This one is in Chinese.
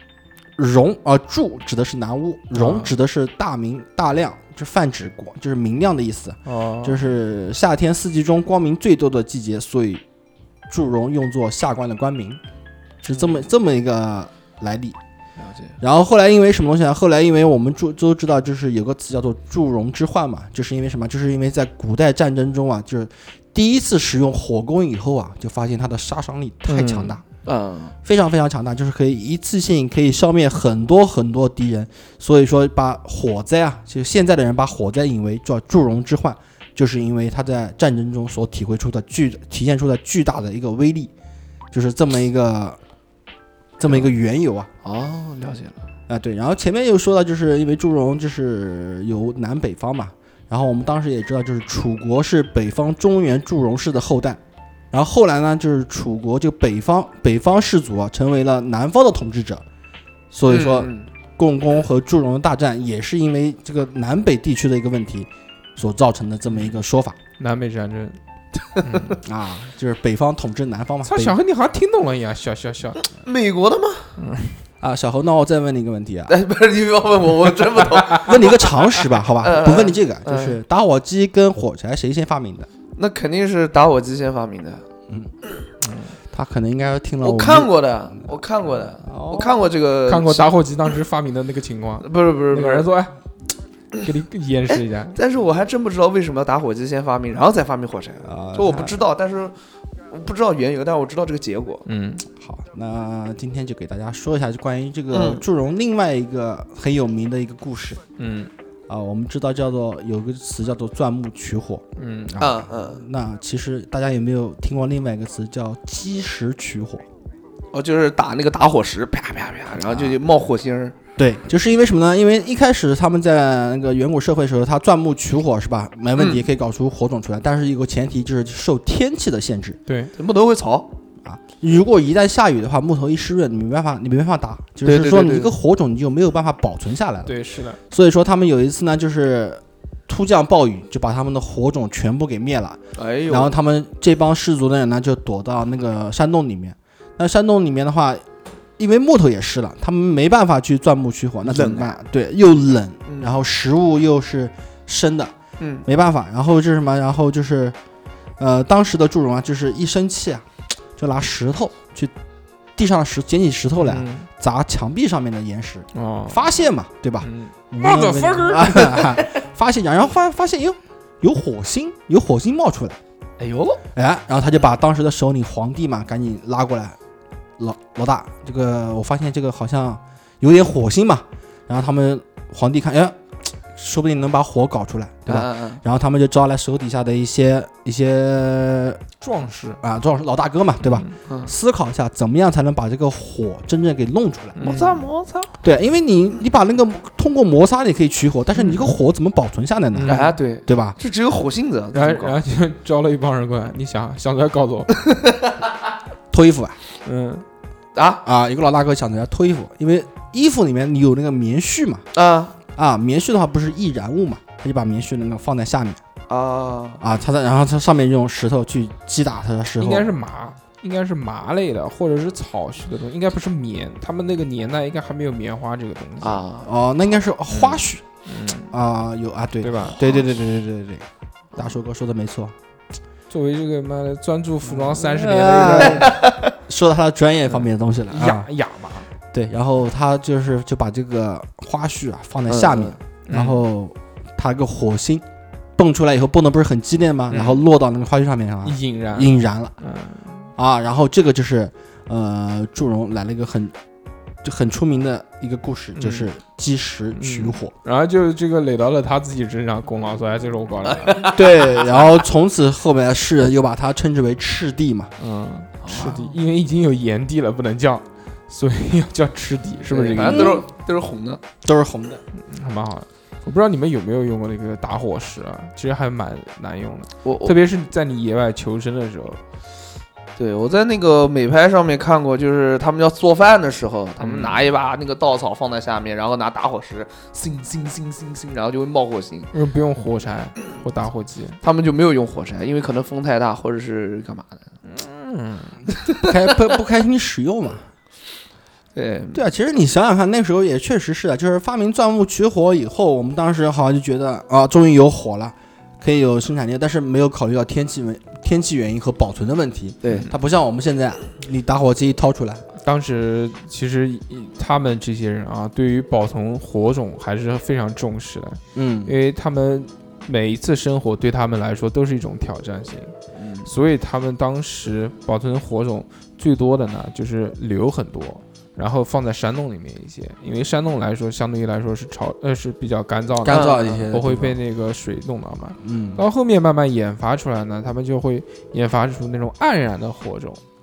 容啊祝指的是南屋，容啊指的是大明大亮，这泛指光，就是明亮的意思，哦，就是夏天四季中光明最多的季节，所以祝融用作下官的官名，是这么、这么一个来历。了解然后后来因为什么东西呢？后来因为我们祝都知道，就是有个词叫做祝融之患嘛，就是因为什么？就是因为在古代战争中啊，就是第一次使用火攻以后啊，就发现它的杀伤力太强大。嗯非常非常强大，就是可以一次性可以消灭很多很多敌人。所以说，把火灾啊，就现在的人把火灾引为叫祝融之患，就是因为他在战争中所体会出的巨体现出的巨大的一个威力，就是这么一个这么一个缘由啊哦了解了啊对。然后前面又说到，就是因为祝融就是有南北方嘛，然后我们当时也知道，就是楚国是北方中原祝融氏的后代。然后后来呢，就是楚国就北方北方氏族啊，成为了南方的统治者，所以说嗯共工和祝融的大战也是因为这个南北地区的一个问题所造成的这么一个说法哦南北战争。啊，就是北方统治南方嘛。操，北小黑你好像听懂了一样，小小小，美国的吗？，啊，小侯，那我再问你一个问题啊哎，不是你不要问我，我真不懂。问你一个常识吧，好吧嗯，嗯不问你这个，就嗯是打火机跟火柴谁先发明的？那肯定是打火机先发明的，他可能应该听了我们看过的，我看过的，我看过这个，哦看过打火机当时发明的那个情况，不是不是那不个人 是，说，哎，给你演示一下，但是我还真不知道为什么打火机先发明，然后再发明火柴，啊，就我不那知道，但是我不知道缘由，但我知道这个结果。嗯好，那今天就给大家说一下，就关于这个嗯祝融另外一个很有名的一个故事嗯啊，我们知道叫做有个词叫做钻木取火。嗯，嗯嗯，那其实大家有没有听过另外一个词叫基石取火？哦，就是打那个打火石，啪啪啪，然后就冒火嗯星儿。对，就是因为什么呢？因为一开始他们在那个远古社会的时候，他钻木取火是吧？没问嗯题，可以搞出火种出来，但是有个前提就是受天气的限制对，木头会潮，啊。如果一旦下雨的话，木头一湿润，你没办法，你没办法打，就对是对说对你对一个火种你就没有办法保存下来了。对，是的，所以说他们有一次呢，就是突降暴雨，就把他们的火种全部给灭了。哎呦，然后他们这帮氏族的人呢，就躲到那个山洞里面。那山洞里面的话，因为木头也湿了，他们没办法去钻木取火，那怎么冷啊办？对，又冷，嗯然后食物又是生的，嗯没办法。然后就是什么？然后就是，呃，当时的祝融啊，就是一生气啊，就拿石头去地上的石捡起石头来嗯砸墙壁上面的岩石，哦，发现嘛，对吧？嗯那个 Motherfucker 啊， 发现然后发发现哟，有火星，有火星冒出来，哎呦，哎，然后他就把当时的首领皇帝嘛，赶紧拉过来，老老大，这个我发现这个好像有点火星嘛，然后他们皇帝看，哎，说不定能把火搞出来，对吧？吧？然后他们就招来手底下的一些一些壮士，啊，这种老大哥嘛，对吧？嗯思考一下，怎么样才能把这个火真正给弄出来？嗯？摩擦摩擦，对，因为你你把那个通过摩擦你可以取火，但是你这个火怎么保存下来呢？嗯哎，对，对吧？这只有火星子啊然这么后搞然后就招了一帮人过来，你想想出来搞 走，脱衣服啊嗯啊啊！有个老大哥想着要脱衣服，因为衣服里面你有那个棉絮嘛啊啊，棉絮的话不是易燃物嘛，他就把棉絮那个放在下面，啊，啊，他在然后他上面用石头去击打他的石头，应该是麻，应该是麻类的或者是草系的东西，应该不是棉。他们那个年代应该还没有棉花这个东西，啊，哦，那应该是花絮嗯，啊，有啊，对对吧？对对对对对对对对，大叔哥说的没错，作为这个妈的专注服装三十年的一呃说到他的专业方面的东西了个亚啊，亚麻，对，然后他就是就把这个花絮啊放在下嗯嗯面，然后他个火星蹦出来以后蹦的不是很激烈吗？嗯然后落到那个花絮上面啊，引燃，引燃了嗯啊，然后这个就是呃祝融来了一个很就很出名的一个故事，嗯就是积石取火，然后就这个垒到了他自己身上，功劳说哎，这是我搞 的，对，然后从此后面世人又把它称之为赤地嘛，嗯，赤底，因为已经有炎帝了，不能叫，所以要叫赤底，是不是这反个意正思都？是都是红的，都是红的。还蛮好的。我不知道你们有没有用过那个打火石啊，其实还蛮难用的，我我特别是在你野外求生的时候，对，我在那个美拍上面看过，就是他们要做饭的时候，他嗯们拿一把那个稻草放在下面，然后拿打火石，星星星星星，然后就会冒火星。因为嗯不用火柴或打火机，他们就没有用火柴，因为可能风太大或者是干嘛的。不开不不开心使用嘛？对，对啊，其实你想想看，那时候也确实是啊，就是发明钻木取火以后，我们当时好像就觉得啊，终于有火了，可以有生产力，但是没有考虑到天气问天气原因和保存的问题。对，嗯它不像我们现在，你打火机一掏出来，当时其实一他们这些人啊，对于保存火种还是非常重视的，嗯因，为他们每一次生活对他们来说都是一种挑战性，嗯所以他们当时保存火种最多的呢就是留很多，然后放在山洞里面一些，因为山洞来说相对于来说是潮呃是比较干燥的，呃干燥一些的地方，不会被那个水弄到嘛。嗯到后面慢慢研发出来呢，他们就会研发出那种黯然的火种。